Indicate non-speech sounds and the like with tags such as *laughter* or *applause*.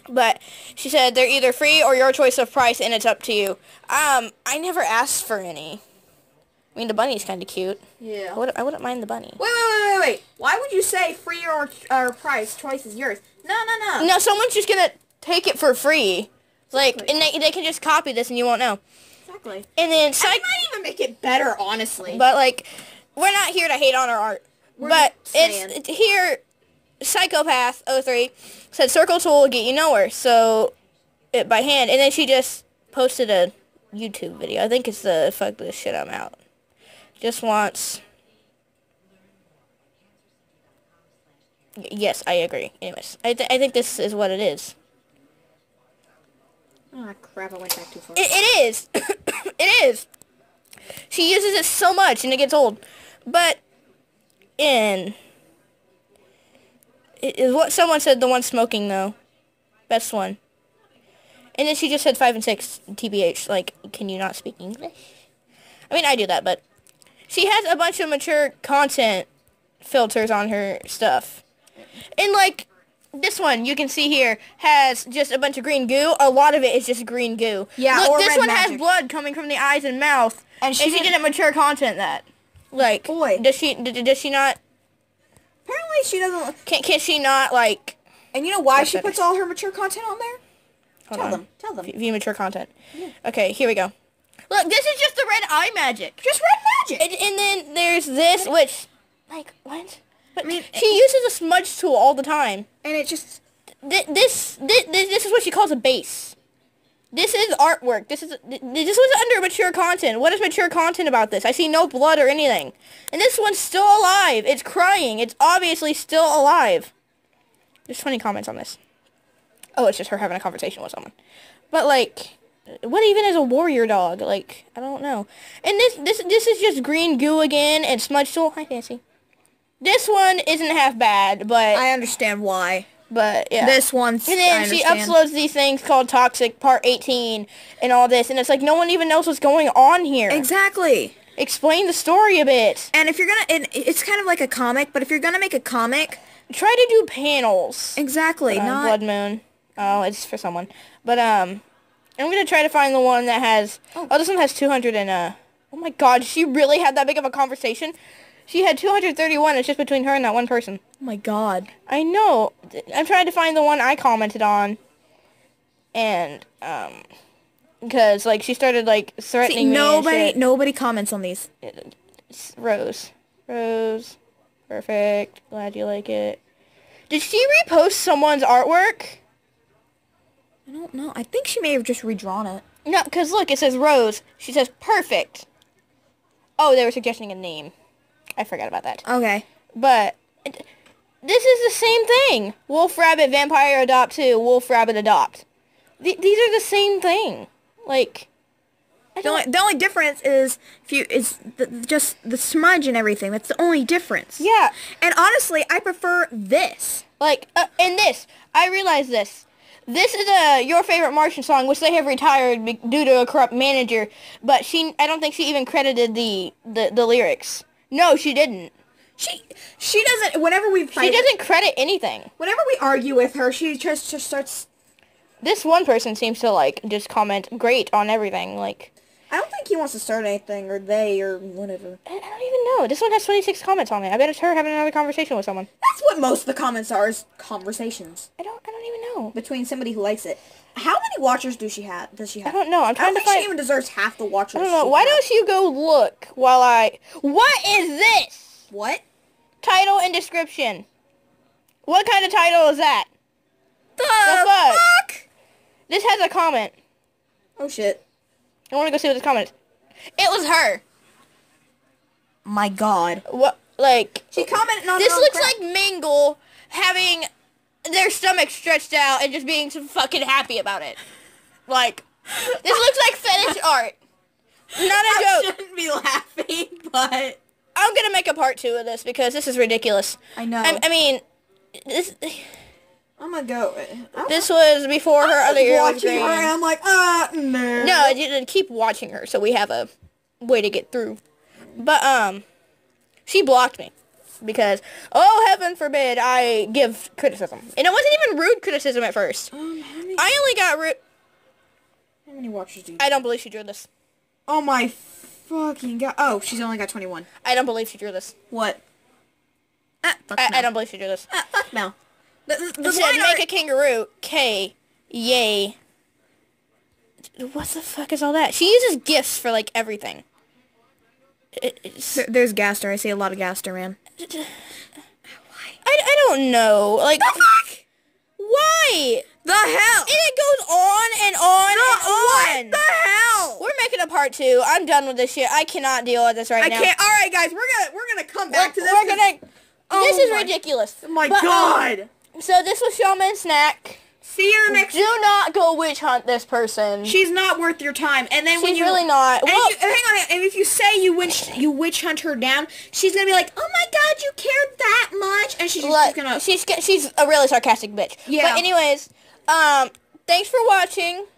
But she said they're either free or your choice of price, and it's up to you. Um, I never asked for any. I mean, the bunny's kind of cute. Yeah. I, would, I wouldn't mind the bunny. Wait, wait, wait, wait, wait. Why would you say free or, or price twice is yours? No, no, no. No, someone's just gonna take it for free. Like, Exactly. and they, they can just copy this and you won't know. Exactly. And then, I psych- might even make it better, honestly. but like, we're not here to hate on our art. We're but it's, it's here, Psychopath 03 said circle tool will get you nowhere. So, it by hand. And then she just posted a YouTube video. I think it's the fuck this shit I'm out. Just wants... Yes, I agree. Anyways, I, th- I think this is what it is. oh crap! I went back too far. It, it is. *coughs* it is. She uses it so much and it gets old. But in it is what someone said the one smoking though. Best one. And then she just said five and six TBH. Like, can you not speak English? I mean I do that, but she has a bunch of mature content filters on her stuff. And like this one you can see here has just a bunch of green goo. A lot of it is just green goo. Yeah, Look, this one has blood coming from the eyes and mouth. And And she she, didn't- didn't mature content that. Like, Boy. does she? d- Does she not? Apparently, she doesn't. Can can she not like? And you know why she puts all her mature content on there? Hold tell on. them. Tell them. View mature content. Okay, here we go. Look, this is just the red eye magic. Just red magic. And, and then there's this, which, like, what? But I mean, she uses a smudge tool all the time. and it just. Th- this, this, this is what she calls a base. This is artwork. This is this was under mature content. What is mature content about this? I see no blood or anything. And this one's still alive. It's crying. It's obviously still alive. There's 20 comments on this. Oh, it's just her having a conversation with someone. But like, what even is a warrior dog? Like, I don't know. And this this this is just green goo again and smudge tool. Oh, hi, Fancy. This one isn't half bad, but I understand why. But yeah. This one's. And then she uploads these things called Toxic Part 18 and all this, and it's like no one even knows what's going on here. Exactly. Explain the story a bit. And if you're gonna, and it's kind of like a comic, but if you're gonna make a comic, Try to do panels. exactly, Uh, not. Blood Moon. Oh, it's for someone. But um, I'm gonna try to find the one that has. Oh, this one has 200 and uh. Oh my God, she really had that big of a conversation. She had 231. It's just between her and that one person. Oh my god. I know. I'm trying to find the one I commented on. And, um, because, like, she started, like, See, threatening me nobody, nobody comments on these. Rose. Rose. Perfect. Glad you like it. Did she repost someone's artwork? I don't know. I think she may have just redrawn it. No, because look, it says Rose. She says perfect. Oh, they were suggesting a name. I forgot about that. Okay. But it- this is the same thing. Wolf Rabbit Vampire Adopt 2, Wolf Rabbit Adopt. Th- these are the same thing. Like, I The only, the only difference is if you is the, just the smudge and everything. That's the only difference. Yeah, And honestly, I prefer this. like, uh, in this, I realize this. This is a Your Favorite Martian song, which they have retired due to a corrupt manager, but she, I don't think she even credited the, the, the lyrics. No, she didn't. She she doesn't. Whenever we She doesn't credit anything. whenever we argue with her, she just just starts. This one person seems to, like, just comment great on everything, like... I don't think he wants to start anything, or they, or whatever. I, I don't even know. This one has 26 comments on it. I bet it's her having another conversation with someone. That's what most of the comments are: is conversations I don't. I don't even know. between somebody who likes it. How many watchers do she have? Does she have? I don't know. I'm trying I don't to think she even deserves half the watchers. I don't know. Why has. don't you go look while I? What is this? What? Title and description. What kind of title is that? The, fuck? fuck? This has a comment. Oh shit. I want to go see what this comment is. It was her. My god. What? Like She commented on this looks crap. like Mangle having their stomach stretched out and just being so fucking happy about it. Like this looks like fetish *laughs* art. Not a I joke. shouldn't be laughing, but I'm gonna make a part two of this because this is ridiculous. I know. I, I mean, this I'm gonna go. I'm, this was before her I'm other year was watching green. her, and I'm like, ah, no. No, I didn't keep watching her, so we have a way to get through. But um, she blocked me because oh heaven forbid I give criticism, and it wasn't even rude criticism at first. Um, many, I only got rude. how many watchers do you? I don't believe she drew this. oh my fucking god. Oh, she's only got 21. I don't believe she drew this. What? Ah, fuck I, no. I don't believe she drew this. Ah, fuck no. The, the, the said make art- a kangaroo. K. Yay. What the fuck is all that? She uses gifs for like everything. There- There's Gaster. I see a lot of Gaster, man. Why? I, I don't know. Like The fuck? why? The hell? And it goes on and on and on. What the hell? We're making a part two. I'm done with this shit. I cannot deal with this right I now. can't. All right, guys, we're gonna we're gonna come back to this. We're gonna. Oh this is my- ridiculous. Oh my But, um, god. So this was Shaman Snack. See you the next. Do not go witch hunt this person. She's not worth your time. And then when She's you really not. And Well- you, hang on, and if you say you witch you witch hunt her down, she's gonna be like, "Oh my god, you cared that much," and she's just Like, gonna. she's she's a really sarcastic bitch. Yeah. But anyways, um, thanks for watching.